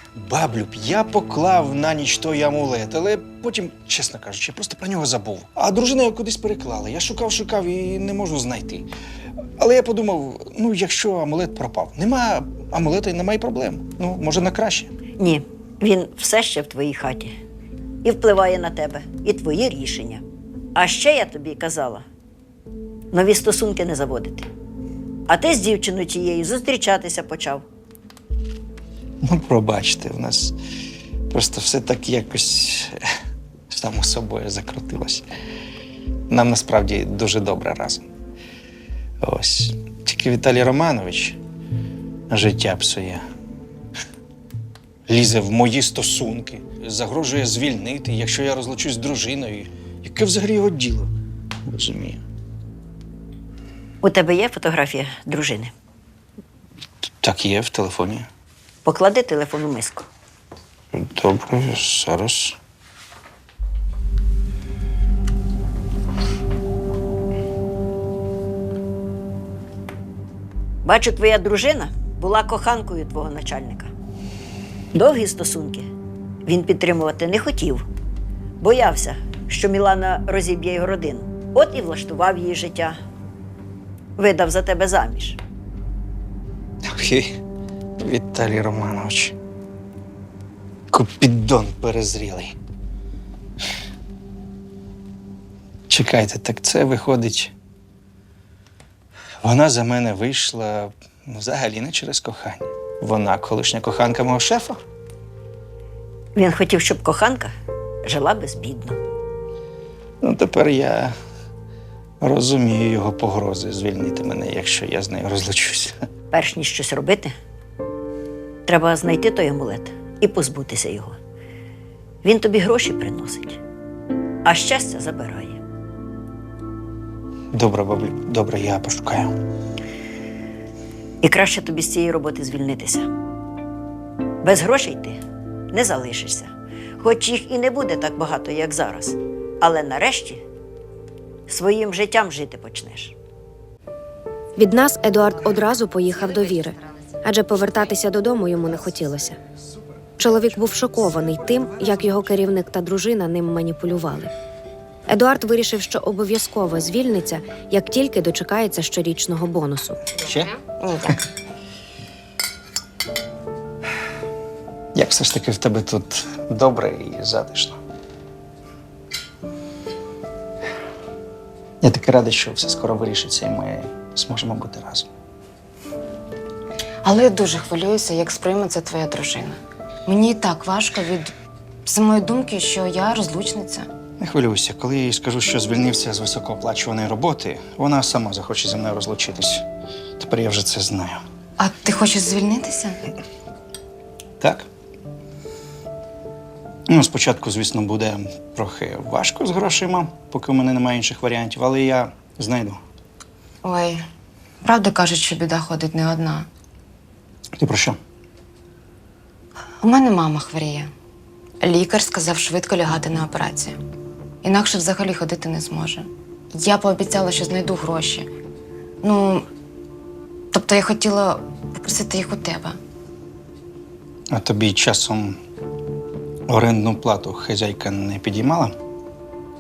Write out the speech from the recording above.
Баблюб, я поклав на ніч той амулет, але потім, чесно кажучи, я просто про нього забув. А дружина його кудись переклала. Я шукав, шукав і не можу знайти. Але я подумав: ну, якщо амулет пропав, нема амулета і немає проблем. Ну, може, на краще. Ні, він все ще в твоїй хаті і впливає на тебе, і твої рішення. А ще я тобі казала нові стосунки не заводити. А ти з дівчиною тією зустрічатися почав. Ну, пробачте, в нас просто все так якось само собою закрутилось. Нам насправді дуже добре разом. Ось. Тільки Віталій Романович життя псує. Лізе в мої стосунки, загрожує звільнити, якщо я розлучусь з дружиною. Яке взагалі його діло? Розумію. У тебе є фотографія дружини? Так є в телефоні. Поклади телефон у миску. Добре, зараз. Бачу, твоя дружина була коханкою твого начальника. Довгі стосунки він підтримувати не хотів, боявся, що Мілана розіб'є його родину. От і влаштував її життя. Видав за тебе заміж. Окей, Віталій Романович. Купідон перезрілий. Чекайте, так це виходить. Вона за мене вийшла взагалі не через кохання. Вона колишня коханка мого шефа. Він хотів, щоб коханка жила безбідно. Ну, тепер я розумію його погрози звільнити мене, якщо я з нею розлучусь. Перш ніж щось робити, треба знайти той амулет і позбутися його. Він тобі гроші приносить, а щастя забирає. Добре, баблю, добре, я пошукаю. І краще тобі з цієї роботи звільнитися. Без грошей ти не залишишся, хоч їх і не буде так багато, як зараз. Але нарешті своїм життям жити почнеш. Від нас Едуард одразу поїхав до Віри. адже повертатися додому йому не хотілося. Чоловік був шокований тим, як його керівник та дружина ним маніпулювали. Едуард вирішив, що обов'язково звільниться, як тільки дочекається щорічного бонусу. Ще? Ні, дякую. Як все ж таки в тебе тут добре і затишно. Я таки радий, що все скоро вирішиться, і ми зможемо бути разом. Але я дуже хвилююся, як сприйме це твоя дружина. Мені і так важко від самої думки, що я розлучниця. Не хвилюйся, коли я їй скажу, що звільнився з високооплачуваної роботи, вона сама захоче зі мною розлучитись. Тепер я вже це знаю. А ти хочеш звільнитися? Так? Ну, спочатку, звісно, буде трохи важко з грошима, поки у мене немає інших варіантів, але я знайду. Ой, правда кажуть, що біда ходить не одна. Ти про що? У мене мама хворіє. Лікар сказав швидко лягати на операцію. Інакше взагалі ходити не зможе. Я пообіцяла, що знайду гроші. Ну, тобто я хотіла попросити їх у тебе. А тобі часом орендну плату хазяйка не підіймала?